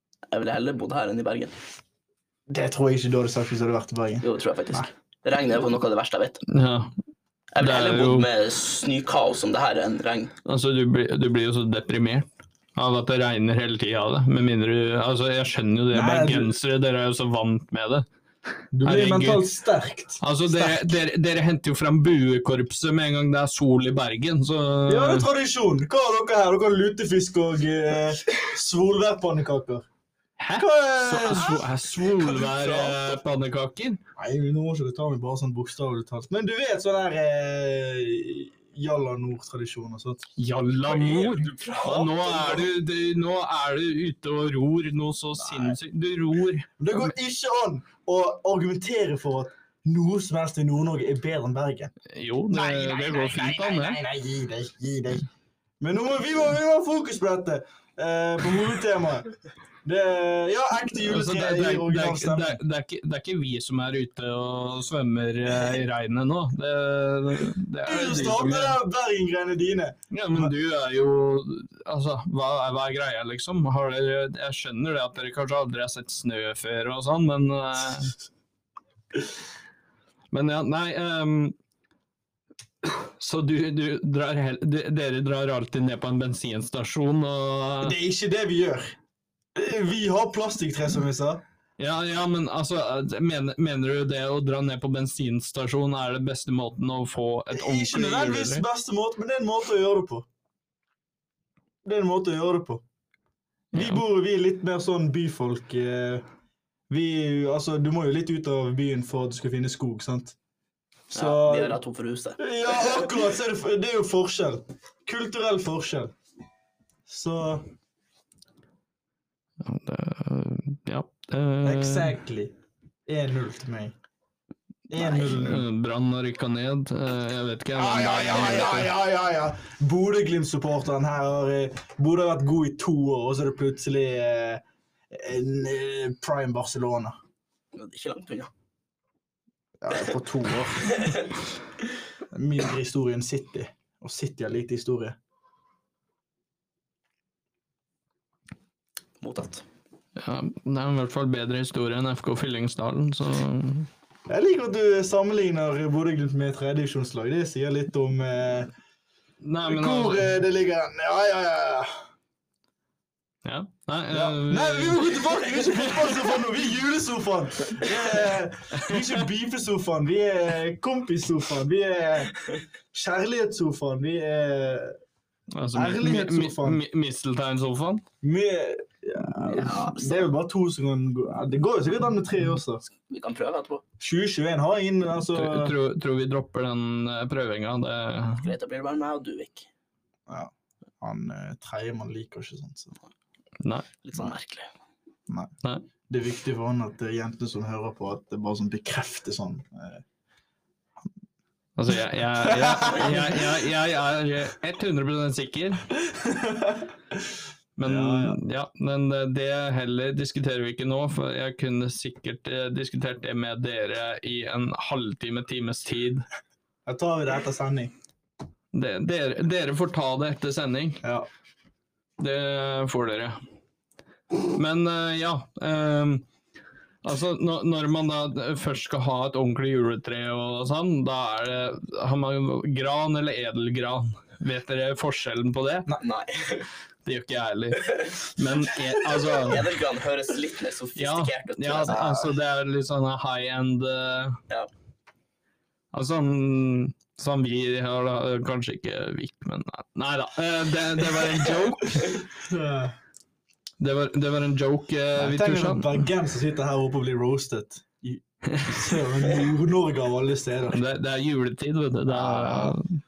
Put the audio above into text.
Jeg ville heller bodd her enn i Bergen. Det tror jeg ikke du hadde sagt hvis du hadde vært i Bergen. Jo, det tror jeg faktisk. Regn er jo noe av det verste jeg vet. ja. Jeg ville Det er heller jo- bodd med snøkaos som det her enn regn. Altså, du, blir- du blir jo så deprimert. Av at det regner hele tida av det. Med mindre du Altså, jeg skjønner jo det, Nei, du- bergensere, dere er jo så vant med det. Du blir Herregud. mentalt sterkt. Altså, dere, dere, dere henter jo fram buekorpset med en gang det er sol i Bergen, så Ja, det er tradisjon. Hva har dere her? Dere har lutefisk og eh, svolværpannekaker. Hæ? Hva Så er er svo- er eh, solværpannekaker? Nei, nå må ikke du ta meg bare sånn bokstavelig talt. Men du vet sånn der eh, Jalla Nord-tradisjon og sånt. Jalla mor! Ja, nå, er du, du, nå er du ute og ror noe så sinnssykt. Du ror. Men det går ikke an å argumentere for at noe som helst i Nord-Norge er bedre enn Bergen. Jo, det, det går fint an, det. nei, nei, gi deg, gi deg. Men nå må vi, må, vi må ha fokus på dette, eh, på hovedtemaet. Det, ja, ekte Altså, det, juletre det, i er- det, original er- det, stemme. er- det, er ikke- det er ikke vi som er ute og svømmer eh, i regnet nå. Det, det, det er Du de som starter gjør. der Bergen-greiene dine. Ja, men du er jo Altså, hva er, hva er greia, liksom? Har dere, jeg skjønner det at dere kanskje aldri har sett snø før og sånn, men eh, Men ja, nei ehm, Så du, du drar hel, de- Dere drar alltid ned på en bensinstasjon og Det er ikke det vi gjør. Vi har plastikktre, som vi sa. Ja, ja men altså mener, mener du det å dra ned på bensinstasjon er det beste måten å få et Ikke ordentlig nødvendigvis juletre? beste måte, men det er en måte å gjøre det på. Det er en måte å gjøre det på. Vi Ja. bor vi er litt mer sånn byfolk. eh, Vi, altså, du må jo litt ut av byen for at du skal finne skog, sant? Så Ja, vi er da tom for huset. Ja, akkurat! Så er det, f- det er jo forskjell. Kulturell forskjell. Så Ja, det, ja. eh, Exactly. 1-0 til meg. E 1-0. eh, Brann har rykka ned. eh, Jeg vet ikke. Ja, hvem det ja, er ja, som ja, heter. ja, ja, ja. Bodø-Glimt-supporteren her har eh, Bodø har vært god i to år, og så er det plutselig eh, en, eh, prime Barcelona. Men det er Ikke langt unna. Ja, på to år. Mindre historie enn City. Og City har lite historie. Mottatt. Ja, det er i hvert fall bedre historie enn FK Fyllingsdalen, så Jeg liker at du sammenligner Bodø-Glimt med tredjedivisjonslag. Det sier litt om eh, Nei, men hvor altså, eh, det ligger hen. Ja, ja, ja. ja. Ja. Nei, Ja. eh, Nei, vi må gå tilbake! Vi er ikke fotballsofaen nå, vi er julesofaen! Det er- Vi er ikke beefesofaen, vi er kompissofaen, vi er kjærlighetssofaen, vi er altså, mi- Ærlighetssofaen. mi- mi- Mistelteinsofaen. vi er- Ja, Det er jo bare to som kan gå ja, Det går jo sikkert an med tre også. vi kan prøve etterpå. 2021 har ingen altså, Tror, tror, tror vi dropper den eh, prøvinga. Det Greit, da blir det bare meg og du, Vik. Han eh, tredjemann liker ikke sånt. Så. Nei. Litt sånn merkelig. Det er viktig for han at eh, jentene som hører på, at det bare sånn bekrefter sånn. eh, Altså, jeg, jeg, jeg, jeg, jeg, jeg er 100 sikker, men ja, Ja, ja. men eh, det heller diskuterer vi ikke nå, for jeg kunne sikkert eh, diskutert det med dere i en halvtime, times tid. Da tar vi det etter sending. Det, dere, dere får ta det etter sending. Ja. Det får dere. Men eh, ja ehm, Altså, når, når man da først skal ha et ordentlig juletre og sånn, da er det Har man gran eller edelgran? Vet dere forskjellen på det? Nei. Det gjør ikke jeg heller. Men e, altså Edelgran høres litt mer ja, sofistikert ut. ja, tror jeg. altså det er litt sånn high end eh, Ja. Altså mm, som vi har da, eh, kanskje ikke Vik, men nei, nei da. eh, Det, det var en joke. Eh, Det var, det var en joke, eh, Jeg tenker Vitushan. at bergenser sitter her oppe og blir roastet. I søren, Nord-Norge av alle steder. Det, det er juletid, vet du. Det er,